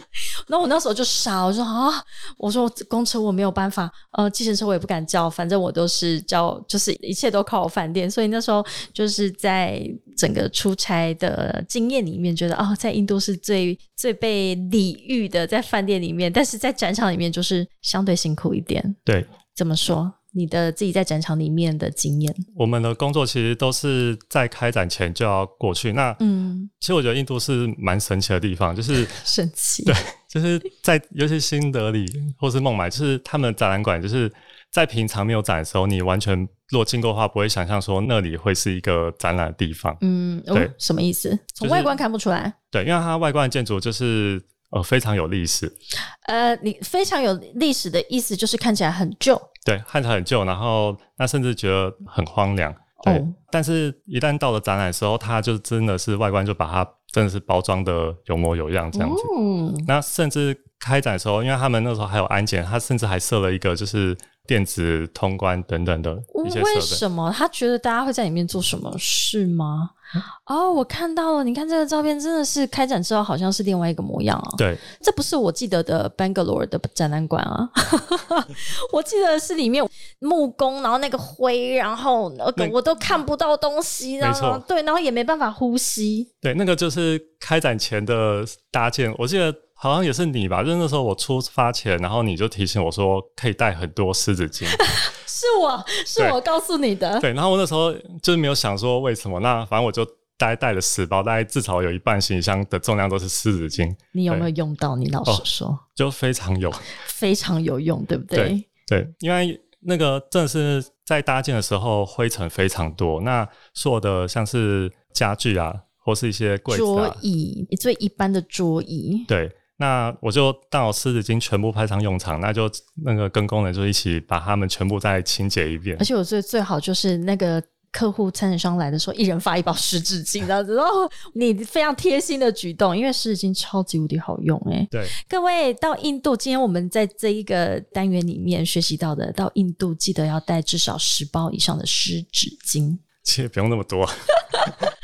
那我那时候就傻，我说啊，我说公车我没有办法，呃，计程车我也不敢叫，反正我都是叫，就是一切都靠我饭店。所以那时候就是在整个出差的经验里面，觉得哦，在印度是最最被礼遇的，在饭店里面，但是在展场里面就是相对辛苦一点。对。怎么说？你的自己在展场里面的经验？我们的工作其实都是在开展前就要过去。那嗯，其实我觉得印度是蛮神奇的地 方，就是神奇。就是在尤其新德里或是孟买，就是他们展览馆，就是在平常没有展的时候，你完全如果经过的话，不会想象说那里会是一个展览的地方。嗯，哦对，什么意思？从就是外观看不出来。对，因为它外观的建筑就是呃非常有历史，呃，你非常有历史的意思，就是看起来很旧。对，看起来很旧，然后那甚至觉得很荒凉。对，哦但是一旦到了展览的时候，它就真的是外观就把它真的是包装的有模有样这样子。嗯，那甚至开展的时候，因为他们那时候还有安检，他甚至还设了一个就是电子通关等等的一些为设备。什么他觉得大家会在里面做什么事吗？嗯哦，我看到了，你看这个照片真的是开展之后好像是另外一个模样啊。对，这不是我记得的 Bangalore 的展览馆啊， 我记得是里面木工，然后那个灰，然后那个那我都看不到东西，然后没错对，然后也没办法呼吸。对，那个就是开展前的搭建，我记得好像也是你吧？就是那时候我出发前，然后你就提醒我说可以带很多湿纸巾。是我是对我告诉你的，对，然后我那时候就是没有想说为什么，那反正我就大概带了十包，大概至少有一半行李箱的重量都是湿纸巾，你有没有用到？你老实说，就非常有。非常有用，对不对？哦对对，因为那个真的是在搭建的时候灰尘非常多，那所有的像是家具啊，或是一些柜子桌啊，椅最一般的桌椅，对，那我就到湿纸巾全部派上用场，那就那个跟工人就一起把它们全部再清洁一遍而。且我最最好就是那个客户参展商来的时候，一人发一包湿纸巾，这样子，然后你非常贴心的举动，因为湿纸巾超级无敌好用哎、对，各位到印度，今天我们在这一个单元里面学习到的，到印度记得要带至少十包以上的湿纸巾。其实不用那么多。